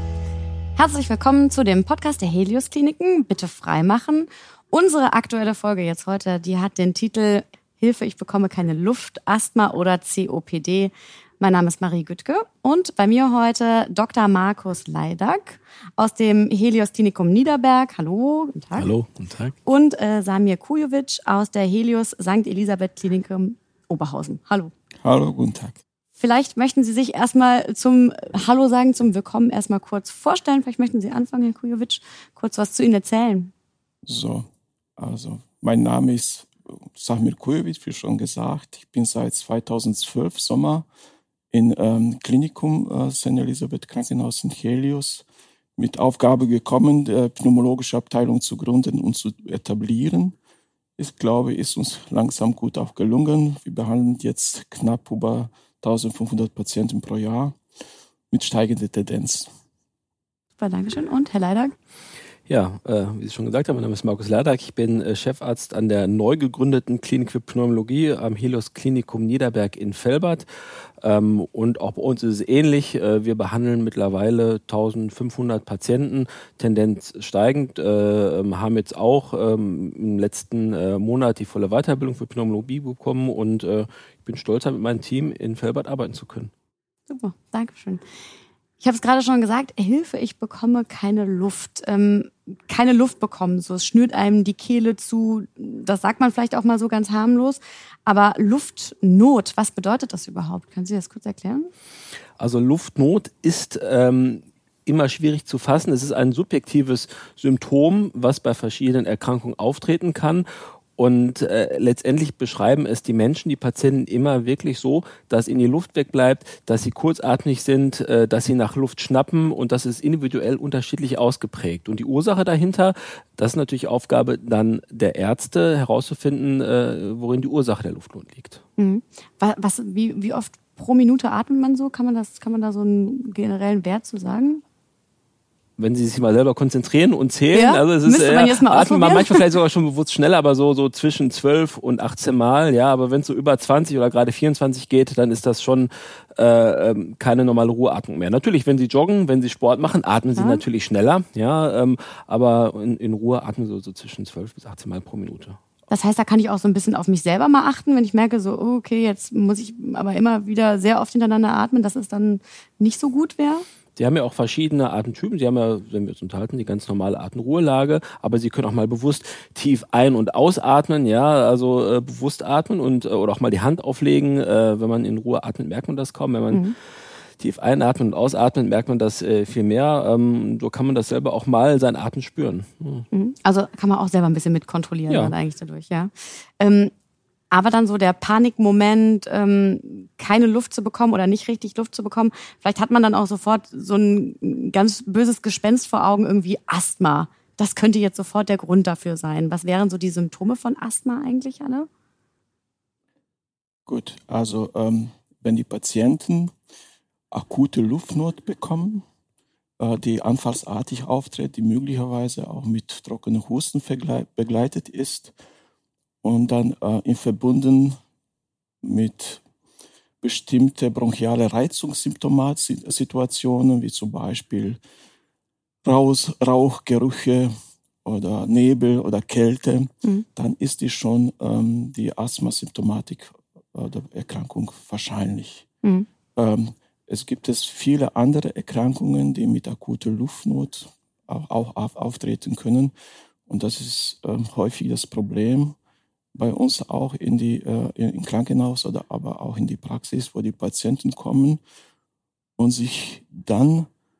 Herzlich willkommen zu dem Podcast der Helios Kliniken. Bitte freimachen. Unsere aktuelle Folge jetzt heute, die hat den Titel Hilfe, ich bekomme keine Luft, Asthma oder COPD. Mein Name ist Marie Güttke und bei mir heute Dr. Markus Leidak aus dem Helios Klinikum Niederberg. Hallo, guten Tag. Hallo, guten Tag. Und äh, Samir Kujovic aus der Helios St. Elisabeth Klinikum Oberhausen. Hallo. Hallo, guten Tag. Vielleicht möchten Sie sich erstmal zum Hallo sagen, zum Willkommen erstmal kurz vorstellen. Vielleicht möchten Sie anfangen, Herr Kujovic, kurz was zu Ihnen erzählen. So, also mein Name ist Samir Kujovic, wie schon gesagt. Ich bin seit 2012 Sommer in ähm, Klinikum äh, St. Elisabeth Krankenhaus in Helios mit Aufgabe gekommen, die pneumologische Abteilung zu gründen und zu etablieren. Ich glaube, ist uns langsam gut auch gelungen. Wir behandeln jetzt knapp über 1500 Patienten pro Jahr mit steigender Tendenz. Super, Dankeschön. Und Herr Leidag? Ja, äh, wie Sie schon gesagt haben, mein Name ist Markus Lerdak. Ich bin äh, Chefarzt an der neu gegründeten Klinik für Pneumologie am Helios Klinikum Niederberg in Felbert. Ähm, und auch bei uns ist es ähnlich. Äh, wir behandeln mittlerweile 1500 Patienten, Tendenz steigend, äh, ähm, haben jetzt auch ähm, im letzten äh, Monat die volle Weiterbildung für Pneumologie bekommen und äh, ich bin stolz, mit meinem Team in Felbert arbeiten zu können. Super, Dankeschön. Ich habe es gerade schon gesagt, Hilfe, ich bekomme keine Luft. Ähm, keine Luft bekommen, so es schnürt einem die Kehle zu. Das sagt man vielleicht auch mal so ganz harmlos. Aber Luftnot, was bedeutet das überhaupt? Können Sie das kurz erklären? Also Luftnot ist ähm, immer schwierig zu fassen. Es ist ein subjektives Symptom, was bei verschiedenen Erkrankungen auftreten kann. Und äh, letztendlich beschreiben es die Menschen, die Patienten immer wirklich so, dass ihnen die Luft wegbleibt, dass sie kurzatmig sind, äh, dass sie nach Luft schnappen und das ist individuell unterschiedlich ausgeprägt. Und die Ursache dahinter, das ist natürlich Aufgabe dann der Ärzte herauszufinden, äh, worin die Ursache der Luftnot liegt. Mhm. Was, wie, wie oft pro Minute atmet man so? Kann man das, kann man da so einen generellen Wert zu sagen? Wenn sie sich mal selber konzentrieren und zählen, ja? also es ist äh, man jetzt mal atmet man manchmal vielleicht sogar schon bewusst schneller, aber so so zwischen 12 und 18 Mal, ja, aber wenn es so über 20 oder gerade 24 geht, dann ist das schon äh, ähm, keine normale Ruheatmung mehr. Natürlich, wenn sie joggen, wenn sie Sport machen, atmen sie ja. natürlich schneller, ja, ähm, aber in, in Ruhe atmen sie so, so zwischen 12 bis 18 Mal pro Minute. Das heißt, da kann ich auch so ein bisschen auf mich selber mal achten, wenn ich merke, so, oh, okay, jetzt muss ich aber immer wieder sehr oft hintereinander atmen, dass es dann nicht so gut wäre? Sie haben ja auch verschiedene Atemtypen. Sie haben ja, wenn wir uns unterhalten, die ganz normale Atemruhelage, aber Sie können auch mal bewusst tief ein- und ausatmen, ja, also äh, bewusst atmen und äh, oder auch mal die Hand auflegen. Äh, wenn man in Ruhe atmet, merkt man das kaum. Wenn man mhm. tief einatmet und ausatmet, merkt man das äh, viel mehr. Ähm, so kann man das selber auch mal seinen Atem spüren. Mhm. Also kann man auch selber ein bisschen mitkontrollieren ja. dann eigentlich dadurch, ja. Ähm, aber dann so der Panikmoment, ähm, keine Luft zu bekommen oder nicht richtig Luft zu bekommen, vielleicht hat man dann auch sofort so ein ganz böses Gespenst vor Augen, irgendwie Asthma. Das könnte jetzt sofort der Grund dafür sein. Was wären so die Symptome von Asthma eigentlich, Anne? Gut, also ähm, wenn die Patienten akute Luftnot bekommen, äh, die anfallsartig auftritt, die möglicherweise auch mit trockenem Husten begleitet ist, und dann äh, in Verbunden mit bestimmte bronchiale Reizungssymptomatsituationen, wie zum Beispiel Raus, Rauchgerüche oder Nebel oder Kälte, mhm. dann ist die schon ähm, die Asthmasymptomatik oder Erkrankung wahrscheinlich. Mhm. Ähm, es gibt es viele andere Erkrankungen, die mit akuter Luftnot auch, auch auf, auftreten können. Und das ist ähm, häufig das Problem, bei uns auch in die äh, in Krankenhaus oder aber auch in die Praxis, wo die Patienten kommen und sich dann